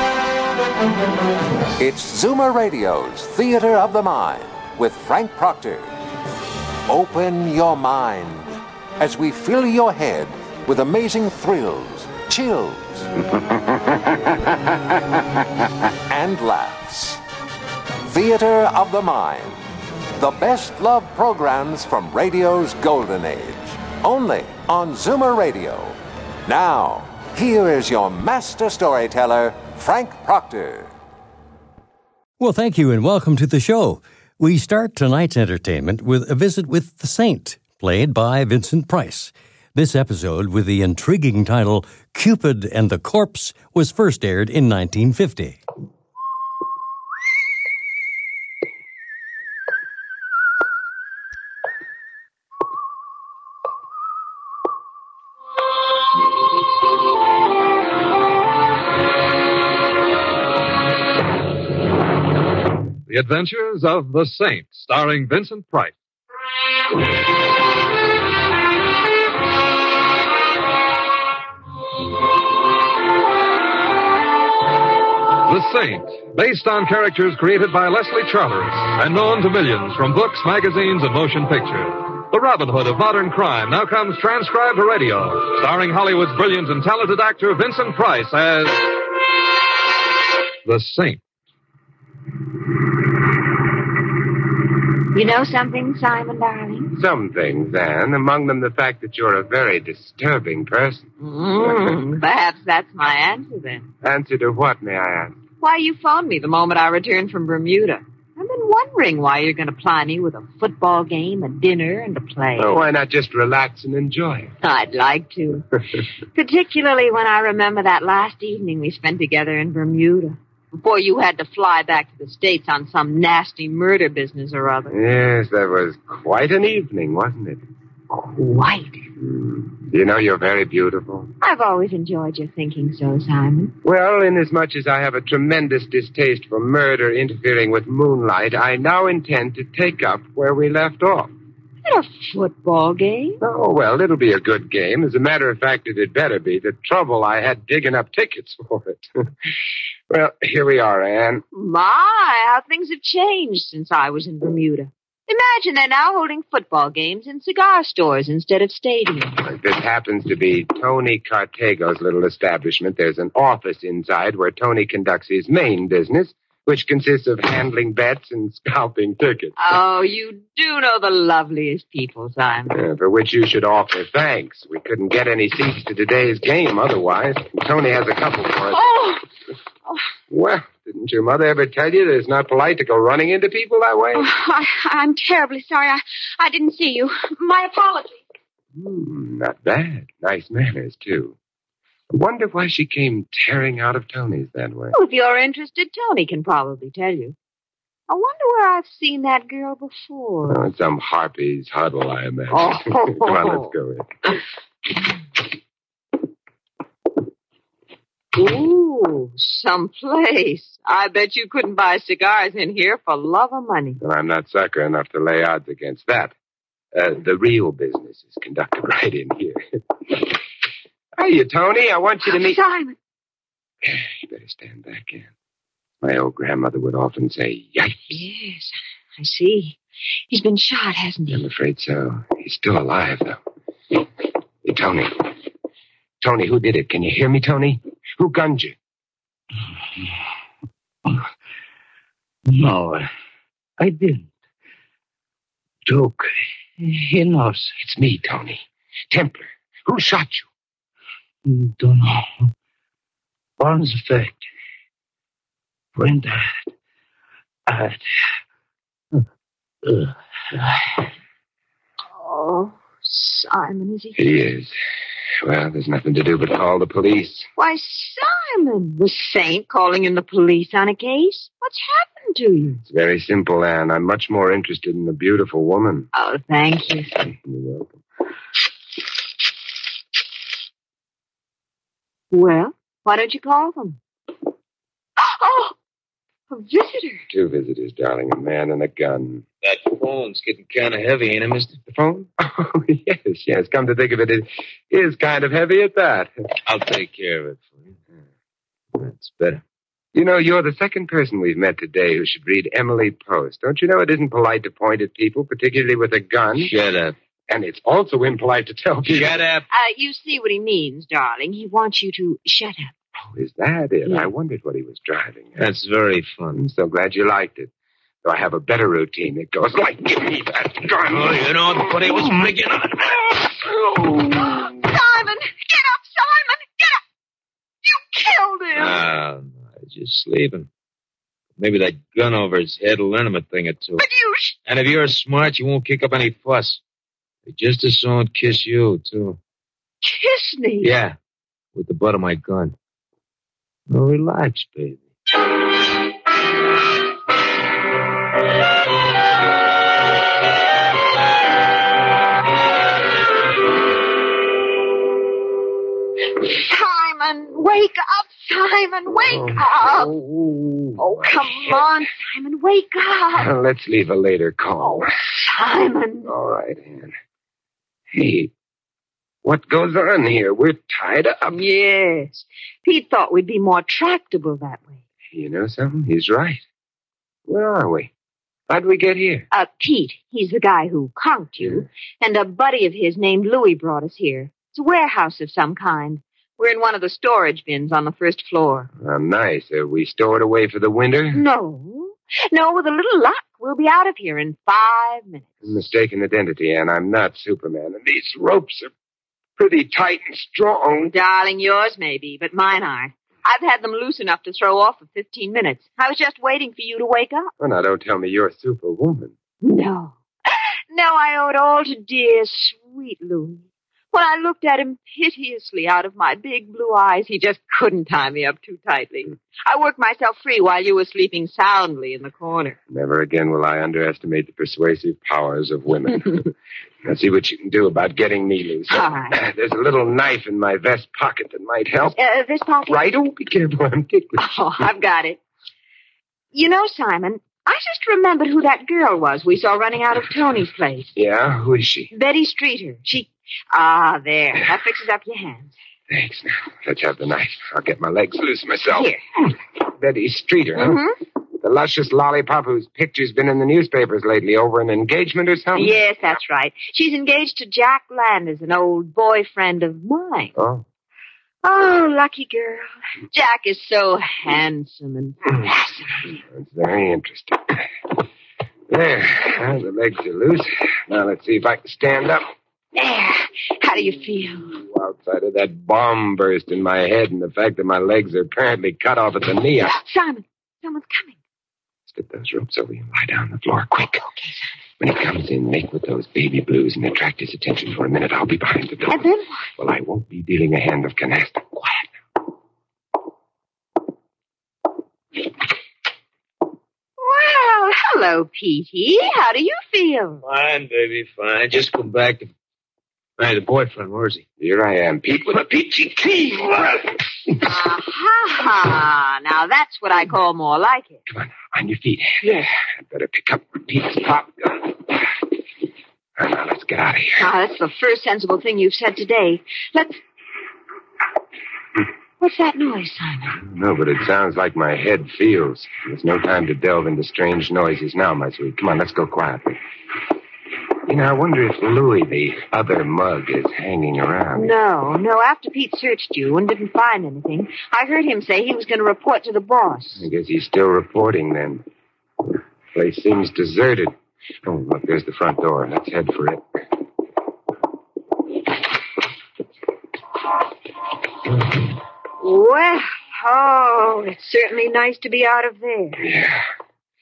It's Zoomer Radio's Theater of the Mind with Frank Proctor. Open your mind as we fill your head with amazing thrills, chills, and laughs. Theater of the Mind. The best love programs from radio's golden age. Only on Zoomer Radio. Now, here is your master storyteller, Frank Proctor. Well, thank you and welcome to the show. We start tonight's entertainment with a visit with the Saint, played by Vincent Price. This episode, with the intriguing title Cupid and the Corpse, was first aired in 1950. The Adventures of the Saint, starring Vincent Price. The Saint, based on characters created by Leslie Charteris and known to millions from books, magazines, and motion pictures. The Robin Hood of modern crime now comes transcribed to radio, starring Hollywood's brilliant and talented actor Vincent Price as The Saint. You know something, Simon, darling? Some things, Anne. Among them, the fact that you're a very disturbing person. Mm, perhaps that's my answer then. Answer to what, may I ask? Why you phoned me the moment I returned from Bermuda. I've been wondering why you're going to ply me with a football game, a dinner, and a play. Oh, why not just relax and enjoy I'd like to. it? Particularly when I remember that last evening we spent together in Bermuda. Before you had to fly back to the States on some nasty murder business or other. yes, that was quite an evening, wasn't it? Hmm. Quite. You know, you're very beautiful. I've always enjoyed your thinking so, Simon. Well, inasmuch as I have a tremendous distaste for murder interfering with moonlight, I now intend to take up where we left off. At a football game? Oh, well, it'll be a good game. As a matter of fact, it had better be. The trouble I had digging up tickets for it. well, here we are, Anne. My, how things have changed since I was in Bermuda. Imagine they're now holding football games in cigar stores instead of stadiums. This happens to be Tony Cartago's little establishment. There's an office inside where Tony conducts his main business, which consists of handling bets and scalping tickets. Oh, you do know the loveliest people, Simon. Uh, for which you should offer thanks. We couldn't get any seats to today's game otherwise. And Tony has a couple for us. Oh, Well, didn't your mother ever tell you that it's not polite to go running into people that way? I, I'm terribly sorry. I, I didn't see you. My apologies. Hmm, not bad. Nice manners, too. I wonder why she came tearing out of Tony's that way. well, if you're interested, Tony can probably tell you. I wonder where I've seen that girl before. Oh, it's some harpy's huddle, I imagine. Oh. Come on, let's go in. Ooh, someplace. I bet you couldn't buy cigars in here for love or money. Well, I'm not sucker enough to lay odds against that. Uh, the real business is conducted right in here. Hiya, Tony. I want you to meet. Simon. You better stand back in. My old grandmother would often say, Yikes. Yes, I see. He's been shot, hasn't I'm he? afraid so. He's still alive, though. Hey, Tony. Tony, who did it? Can you hear me, Tony? Who gunned you? No, I didn't. Duke, he knows. It's me, Tony. Templar. Who shot you? Don't know. Barnes effect. Brenda. Uh, uh, Oh, Simon, is he? He is. Well, there's nothing to do but call the police. Why, Simon, the saint calling in the police on a case? What's happened to you? It's very simple, Anne. I'm much more interested in the beautiful woman. Oh, thank you. You're welcome. Well, Why don't you call them? Oh, a visitor. Two visitors, darling, a man and a gun. That phone's getting kind of heavy, ain't it, mister? The phone? Oh, yes, yes. Come to think of it, it is kind of heavy at that. I'll take care of it for you. That's better. You know, you're the second person we've met today who should read Emily Post. Don't you know it isn't polite to point at people, particularly with a gun? Shut up. And it's also impolite to tell people. Shut up. Uh, you see what he means, darling. He wants you to shut up. Oh, is that it? Yeah. I wondered what he was driving at. That's very I'm fun. so glad you liked it. Though I have a better routine that goes like, give me that gun. Oh, you know, but it was making Simon! Get up, Simon! Get up! You killed him! Ah, no, he's just sleeping. Maybe that gun over his head will learn him a thing or two. but you sh- And if you're smart, you won't kick up any fuss. They just as soon kiss you, too. Kiss me. Yeah, with the butt of my gun. Now relax, baby. Simon, wake up, Simon, wake up. Oh, Oh, come on, Simon, wake up. Let's leave a later call. Oh, Simon. All right, Anne. Hey, what goes on here? We're tied up. Yes. Pete thought we'd be more tractable that way. You know something? He's right. Where are we? How'd we get here? Uh, Pete, he's the guy who conked you, and a buddy of his named Louis brought us here. It's a warehouse of some kind. We're in one of the storage bins on the first floor. Oh, nice. Are we stored away for the winter? No. No, with a little luck, we'll be out of here in five minutes. Mistaken identity, Anne. I'm not Superman. And these ropes are pretty tight and strong. Darling, yours maybe, but mine aren't. I've had them loose enough to throw off for 15 minutes. I was just waiting for you to wake up. Oh, now don't tell me you're Superwoman. No. No, I owe it all to dear, sweet Louis. When I looked at him piteously out of my big blue eyes, he just couldn't tie me up too tightly. I worked myself free while you were sleeping soundly in the corner. Never again will I underestimate the persuasive powers of women. now see what you can do about getting me loose. All right. There's a little knife in my vest pocket that might help. Uh, this pocket? Right? Oh, be careful. I'm ticklish. Oh, I've got it. You know, Simon, I just remembered who that girl was we saw running out of Tony's place. Yeah, who is she? Betty Streeter. She. Ah, there. That fixes up your hands. Thanks. Now, let's have the knife. I'll get my legs loose myself. Hmm. Here. Betty Streeter, huh? Mm-hmm. The luscious lollipop whose picture's been in the newspapers lately over an engagement or something? Yes, that's right. She's engaged to Jack Landers, an old boyfriend of mine. Oh, Oh, lucky girl. Jack is so handsome and fascinating. that's very interesting. There. Now the legs are loose. Now let's see if I can stand up. There. How do you feel? outside of that bomb burst in my head and the fact that my legs are apparently cut off at the knee. I Simon, someone's coming. slip those ropes over you and lie down on the floor quick. Okay. When he comes in, make with those baby blues and attract his attention for a minute. I'll be behind the door. And then what? Well, I won't be dealing a hand of canasta. Quiet. Well, hello, Petey. How do you feel? Fine, baby, fine. Just come back to. Hey, the boyfriend, where is he? Here I am, Pete, with a peachy key. Aha! Now that's what I call more like it. Come on, on your feet. Yeah. Better pick up Pete's pop gun. Now, now, let's get out of here. Ah, that's the first sensible thing you've said today. Let's. What's that noise, Simon? No, but it sounds like my head feels. There's no time to delve into strange noises now, my sweet. Come on, let's go quietly. You know, I wonder if Louis, the other mug, is hanging around. No, no. After Pete searched you and didn't find anything, I heard him say he was going to report to the boss. I guess he's still reporting then. Place seems deserted. Oh, look, there's the front door. Let's head for it. Well, oh, it's certainly nice to be out of there. Yeah.